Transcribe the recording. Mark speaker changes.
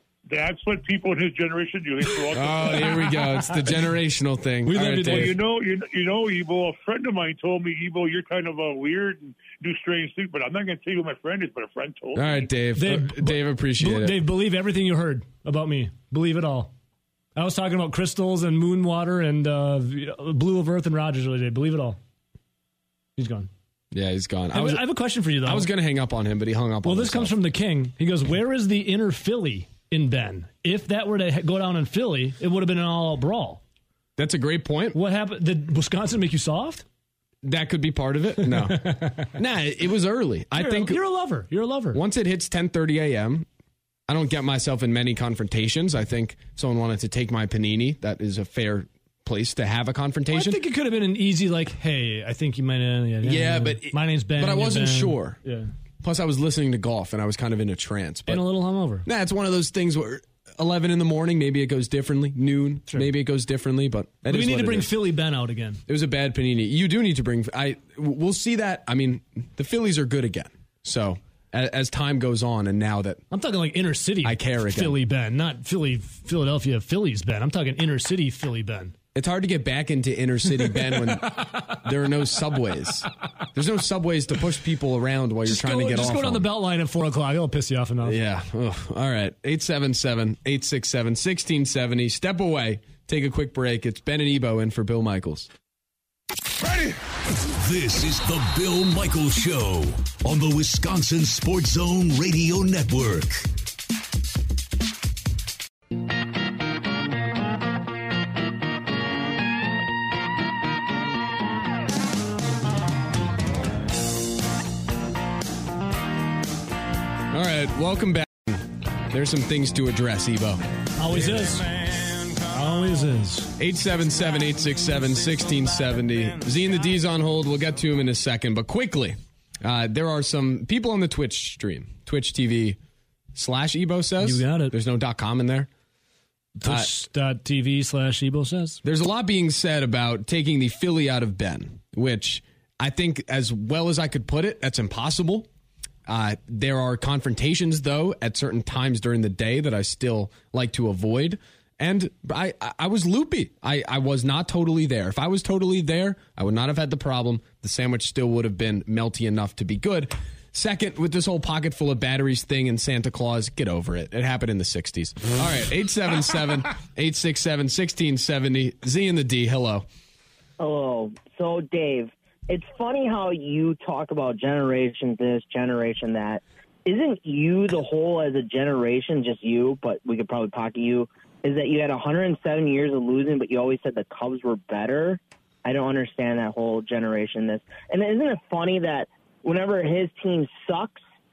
Speaker 1: That's what people in his generation do. They throw out the-
Speaker 2: Oh, here we go. It's the generational thing.
Speaker 3: We
Speaker 2: All
Speaker 3: learned it,
Speaker 2: Dave.
Speaker 1: well, you know, you, you know, Ebo. A friend of mine told me, Ebo, you're kind of a weird and do strange things. But I'm not going to tell you who my friend is. But a friend told
Speaker 2: All
Speaker 1: me.
Speaker 2: right, Dave.
Speaker 3: Dave,
Speaker 2: Uh, Dave, appreciate
Speaker 3: Be-
Speaker 2: it.
Speaker 3: Dave, believe everything you heard about me. Believe it all. I was talking about crystals and moon water and uh, blue of earth and Rogers the other day. Believe it all. He's gone.
Speaker 2: Yeah, he's gone.
Speaker 3: I,
Speaker 2: I was
Speaker 3: have a question for you, though.
Speaker 2: I was gonna hang up on him, but he hung up.
Speaker 3: well,
Speaker 2: on
Speaker 3: this comes
Speaker 2: himself.
Speaker 3: from the king. He goes, Where is the inner Philly in Ben? If that were to ha- go down in Philly, it would have been an all out brawl.
Speaker 2: That's a great point.
Speaker 3: What happened? Did Wisconsin make you soft?
Speaker 2: That could be part of it. No, nah, it, it was early. I
Speaker 3: You're,
Speaker 2: think
Speaker 3: you're a lover. You're a lover.
Speaker 2: once it hits 10:30 a.m. I don't get myself in many confrontations. I think if someone wanted to take my panini. That is a fair place to have a
Speaker 3: I
Speaker 2: confrontation.
Speaker 3: think it could have been an easy, like, hey, I think you might. Uh, yeah,
Speaker 2: Yeah, but it-
Speaker 3: my name's Ben.
Speaker 2: but I
Speaker 3: you're
Speaker 2: wasn't
Speaker 3: Ben.
Speaker 2: sure.
Speaker 3: Yeah,
Speaker 2: Plus, I was listening to golf and I was kind of in a trance. But
Speaker 3: and a little hungover.
Speaker 2: nah, it's one of those things where 11 in the morning, maybe it goes differently. Noon, maybe it goes differently. But that
Speaker 3: We
Speaker 2: is
Speaker 3: need
Speaker 2: what
Speaker 3: to
Speaker 2: it
Speaker 3: bring
Speaker 2: is.
Speaker 3: Philly Ben out again.
Speaker 2: It was a bad panini. You do need to bring. I we'll see that. I mean, the Phillies are good again. So uh, as, as time goes on, and now that
Speaker 3: I'm talking like inner city.
Speaker 2: I care again.
Speaker 3: Philly Ben, not Philly Philadelphia Phillies Ben. I'm talking inner city Philly Ben.
Speaker 2: it's hard to get back into inner city Ben when there are no subways. There's no subways to push people around while you're
Speaker 3: Just
Speaker 2: trying
Speaker 3: go,
Speaker 2: to get
Speaker 3: just
Speaker 2: off.
Speaker 3: go down the
Speaker 2: on.
Speaker 3: belt line at four o'clock. It'll piss you off enough.
Speaker 2: Yeah. Ugh. All right. 877 867 1670. Step away. Take a quick break. It's Ben and Ebo in for Bill Michaels.
Speaker 4: This is the Bill Michaels Show on the Wisconsin Sports Zone Radio Network.
Speaker 2: All right. Welcome back. There's some things to address, Ebo.
Speaker 3: Always is. Always is.
Speaker 2: 877 867 1670. Z and the D's on hold. We'll get to him in a second. But quickly, uh, there are some people on the Twitch stream, Twitch TV slash Ebo says.
Speaker 3: You got it.
Speaker 2: There's no dot com in there.
Speaker 3: Twitch.tv slash Ebo says.
Speaker 2: There's a lot being said about taking the Philly out of Ben, which I think, as well as I could put it, that's impossible. Uh, there are confrontations, though, at certain times during the day that I still like to avoid. And I, I- I was loopy. I, I was not totally there. If I was totally there, I would not have had the problem. The sandwich still would have been melty enough to be good. Second, with this whole pocket full of batteries thing and Santa Claus, get over it. It happened in the 60s. All right, 877 867 1670. Z and the D, hello.
Speaker 5: Hello. So, Dave, it's funny how you talk about generation this, generation that. Isn't you the whole as a generation, just you, but we could probably pocket you, is that you had 107 years of losing, but you always said the Cubs were better? I don't understand that whole generation this. And isn't it funny that whenever his team sucks,